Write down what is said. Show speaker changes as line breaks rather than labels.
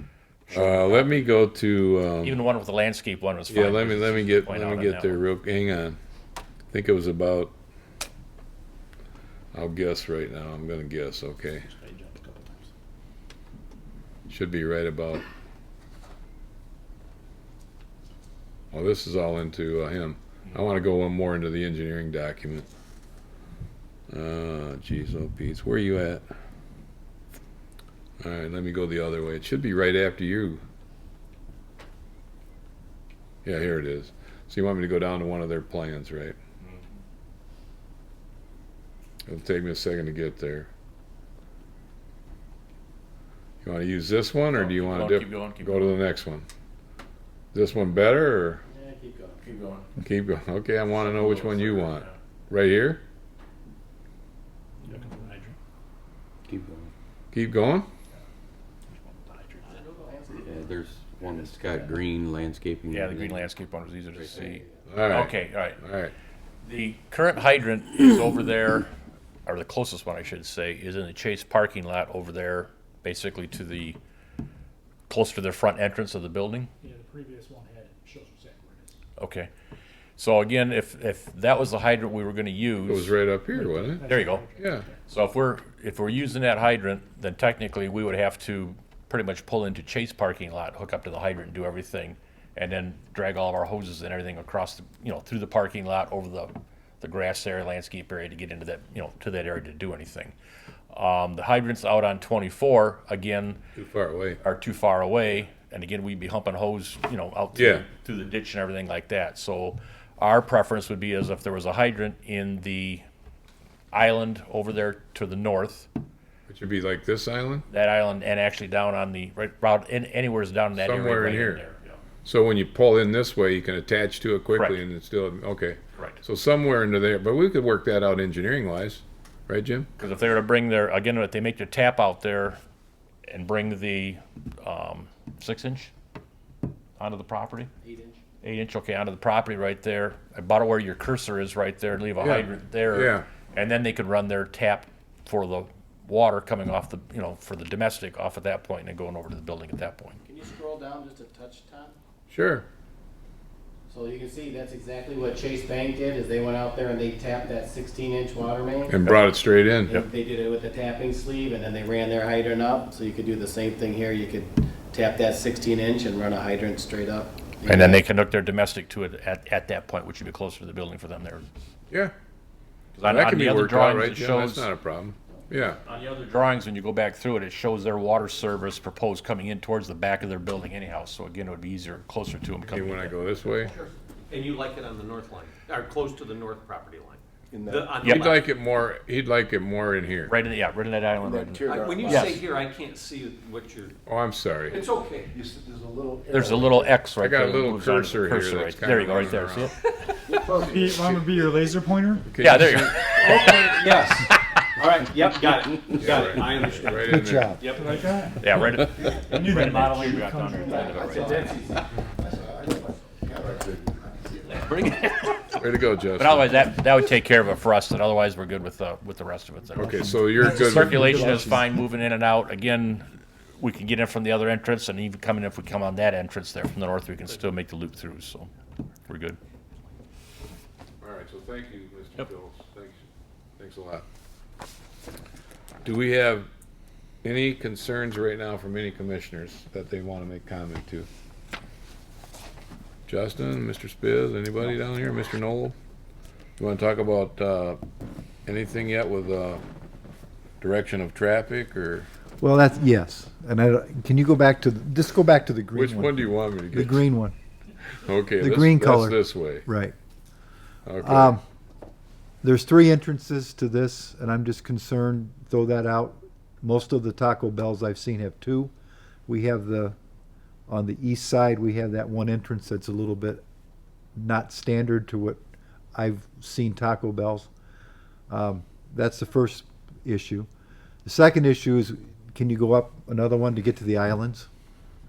Uh, let me go to, um,
even the one with the landscape one was fine.
yeah, let me, let me get,
Point
let
out
me
on
get
that
there
one.
real, hang on. I think it was about, I'll guess right now, I'm gonna guess, okay. Should be right about. Oh, this is all into uh, him. I wanna go one more into the engineering document. Uh, geez, oh Pete, where you at? All right, let me go the other way. It should be right after you. Yeah, here it is. So you want me to go down to one of their plans, right?
Mm-hmm.
It'll take me a second to get there. You want to use this one, or do you
Keep
want
going,
to
Keep going, keep
go
going.
to the next one? This one better, or
Yeah, keep going.
Keep going.
keep going? Okay, I want to know which one you
Yeah.
want. Right here?
You're looking for the hydrant.
Keep going.
Keep going?
Which one with the hydrant?
Yeah, there's one that's got green landscaping.
Yeah, the green landscape one was easier to see.
All right.
Okay, all right.
All right.
The current hydrant is over there, or the closest one, I should say, is in the Chase parking lot over there, basically to the, close to the front entrance of the building.
Yeah, the previous one had, it, shows exactly where it is.
Okay. So again, if, if that was the hydrant we were gonna
It was
use,
right up here, wasn't it?
there you go.
Yeah.
So if we're, if we're using that hydrant, then technically we would have to pretty much pull into Chase parking lot, hook up to the hydrant, do everything, and then drag all of our hoses and everything across, the you know, through the parking lot, over the, the grass area, landscape area to get into that, you know, to that area to do anything. Um, the hydrants out on twenty-four, again,
Too far away.
are too far away, and again, we'd be humping hose, you know, out
Yeah.
through, through the ditch and everything like that. So our preference would be is if there was a hydrant in the island over there to the north,
It should be like this island.
that island, and actually down on the, right, route, in, anywhere's down in that area.
Somewhere in
right
here.
there, yeah.
So when you pull in this way, you can attach to it quickly,
Correct.
and it's still okay.
Correct.
So somewhere into there, but we could work that out engineering wise, right, Jim?
Because if they were to bring their, again, if they make their tap out there and bring the um, six inch onto the property? Eight inch. Eight inch, okay, onto the property right there, about where your cursor is right there, leave a
Yeah,
hydrant there.
yeah.
And then they could run their tap for the water coming off the, you know, for the domestic off at that point and then going over to the building at that point.
Can you scroll down just a touch, Tom?
Sure.
So you can see that's exactly what Chase Bank did, is they went out there and they tapped that sixteen inch water main.
And brought it straight in.
And They did it with the tapping sleeve and then they ran their hydrant up, so you could do the same thing here, you could tap that sixteen inch and run a hydrant straight up.
And then they can hook their domestic to it at, at that point, which would be closer to the building for them there. 'Cause
Yeah.
on-
that
on
can
the
be
other
worked out,
drawings,
right,
it
Jim? That's
shows-
not a problem. Yeah.
On the other drawings, when you go back through it, it shows their water service proposed coming in towards the back of their building anyhow, so again, it would be easier, closer to them
Okay,
coming
when I
in.
go this way,
And you like it on the north line, or close to the north property line?
In the-
The- on the
Yep.
he'd
left.
like it more. He'd like it more in here.
Right in, the yeah, right in that island. right in-
I- When you
Yes.
say here, I can't see what you're,
Oh, I'm sorry.
it's okay.
There's a little X right
got
there.
a
that
little
moves on to the
cursor here that's
right-
kinda uh,
There you go, right
running
there, see
around.
it?
Be, I'm gonna be your laser pointer.
Okay,
Yeah, there you go.
Yes. All right, yep, got it, got it, I understand.
Right in there.
Yep. Like that.
Yeah, right.
I knew
Red
that.
modeling, we got down there. Right. Pretty good.
Way to go, Justin.
But otherwise, that, that would take care of it for us, and otherwise, we're good with the, with the rest of it. then.
Okay, so you're good. with-
Circulation is fine, moving in and out. Again, we can get in from the other entrance, and even coming, if we come on that entrance there from the north, we can still make the loop through, so we're good.
All right, so thank you, Mr. Phillips. Thanks, thanks a lot. Do we have any concerns right now from any commissioners that they want to make comment to? Justin, Mr. Spiz, anybody down here, Mr. Noel? You want to talk about, uh, anything yet with, uh, direction of traffic or,
Well, that's yes. And I don't- can you go back to the, just go back to the green
which
one?
one do you want me to get?
the green one,
Okay.
the
this-
green
that's
color.
This way.
right?
Okay.
Um, there's three entrances to this, and I'm just concerned. Throw that out. Most of the Taco Bells I've seen have two. We have the on the east side. We have that one entrance that's a little bit not standard to what I've seen Taco Bells. Um, that's the first issue. The second issue is can you go up another one to get to the islands?